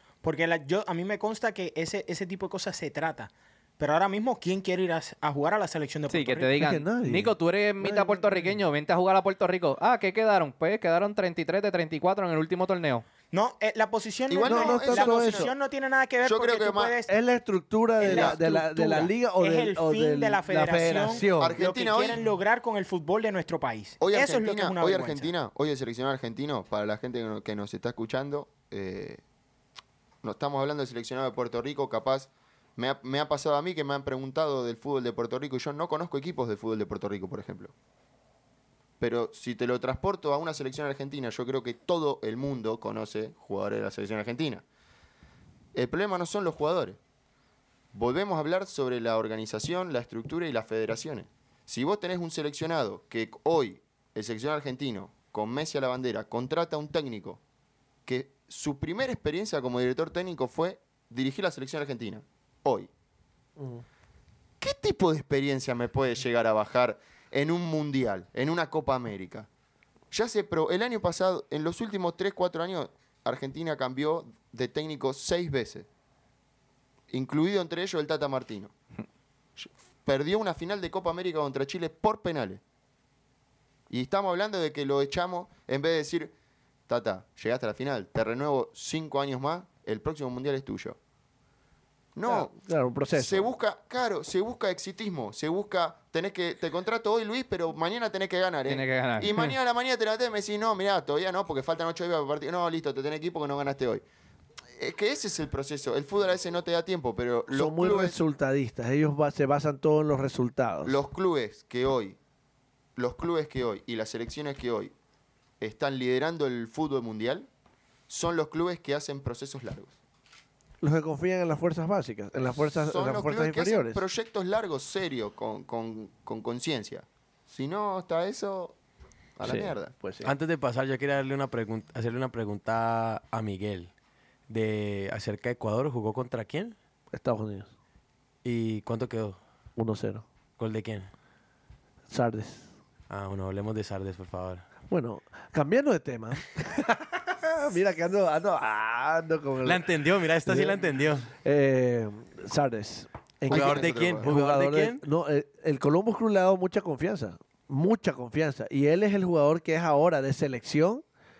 Porque la- yo, a mí me consta que ese, ese tipo de cosas se trata. Pero ahora mismo, ¿quién quiere ir a, a jugar a la selección de Sí, Puerto que te Rico? digan, que nadie. Nico, tú eres mitad puertorriqueño, vente a jugar a Puerto Rico. Ah, ¿qué quedaron? Pues quedaron 33 de 34 en el último torneo. No, eh, la posición, Igual no, no, no- no es la tanto posición eso. no tiene nada que ver Yo porque creo que tú más- puedes- Es la estructura de, Es la, de, la, de la estructura. liga o, es del- el o fin del- de la federación, federación. Arge- Argentina lo hoy- que quieren lograr con el fútbol de nuestro país. Hoy Eso es Argentina, lo que es una hoy vergüenza. Argentina, hoy el seleccionado argentino, para la gente que no- que nos está escuchando, eh, no estamos hablando del seleccionado de Puerto Rico, capaz me ha, me ha pasado a mí que me han preguntado del fútbol de Puerto Rico y yo no conozco equipos de fútbol de Puerto Rico, por ejemplo. Pero si te lo transporto a una selección argentina, yo creo que todo el mundo conoce jugadores de la selección argentina. El problema no son los jugadores. Volvemos a hablar sobre la organización, la estructura y las federaciones. Si vos tenés un seleccionado que hoy, el seleccionado argentino, con Messi a la bandera, contrata a un técnico que su primera experiencia como director técnico fue dirigir la selección argentina, hoy. ¿Qué tipo de experiencia me puede llegar a bajar en un mundial, en una Copa América? Ya se pro, el año pasado, en los últimos 3, 4 años, Argentina cambió de técnico seis veces, incluido entre ellos el Tata Martino. Perdió una final de Copa América contra Chile por penales. Y estamos hablando de que lo echamos en vez de decir, Tata, llegaste a la final, te renuevo cinco años más, el próximo mundial es tuyo. No, Claro, claro, un proceso. se busca, claro, se busca exitismo, se busca, tenés que, te contrato hoy Luis, pero mañana tenés que ganar, ¿eh? Tenés que ganar. Y mañana a la mañana te la tenés, me decís, no, mirá, todavía no, porque faltan ocho días para partido. No, listo, te tenés que ir porque no ganaste hoy. Es que ese es el proceso. El fútbol a veces no te da tiempo, pero los Son muy clubes, resultadistas. Ellos va- se basan todo en los resultados. los clubes que hoy, los clubes que hoy y las selecciones que hoy están liderando el fútbol mundial, son los clubes que hacen procesos largos. Los que confían en las fuerzas básicas, en las fuerzas, son en las los fuerzas clubes que hacen inferiores. proyectos largos, serios, con con- con conciencia. si no, está eso a la Sí, mierda. Pues sí. Antes de pasar, yo quería darle una pregunta, hacerle una pregunta a Miguel de acerca de Ecuador. ¿Jugó contra quién? Estados Unidos, ¿Y cuánto quedó? 1-0. ¿Gol de quién? Sardes. Ah, bueno, hablemos de Sardes, por favor. Bueno, cambiando de tema. Mira que ando, ando, ando con el... La entendió, mira, esta sí la entendió. Eh, Sardes. ¿En qué- ¿Jugador de quién? ¿Jugador de quién? No, eh, el Columbus Crew le ha dado mucha confianza. Mucha confianza. Y él es el jugador que es ahora de selección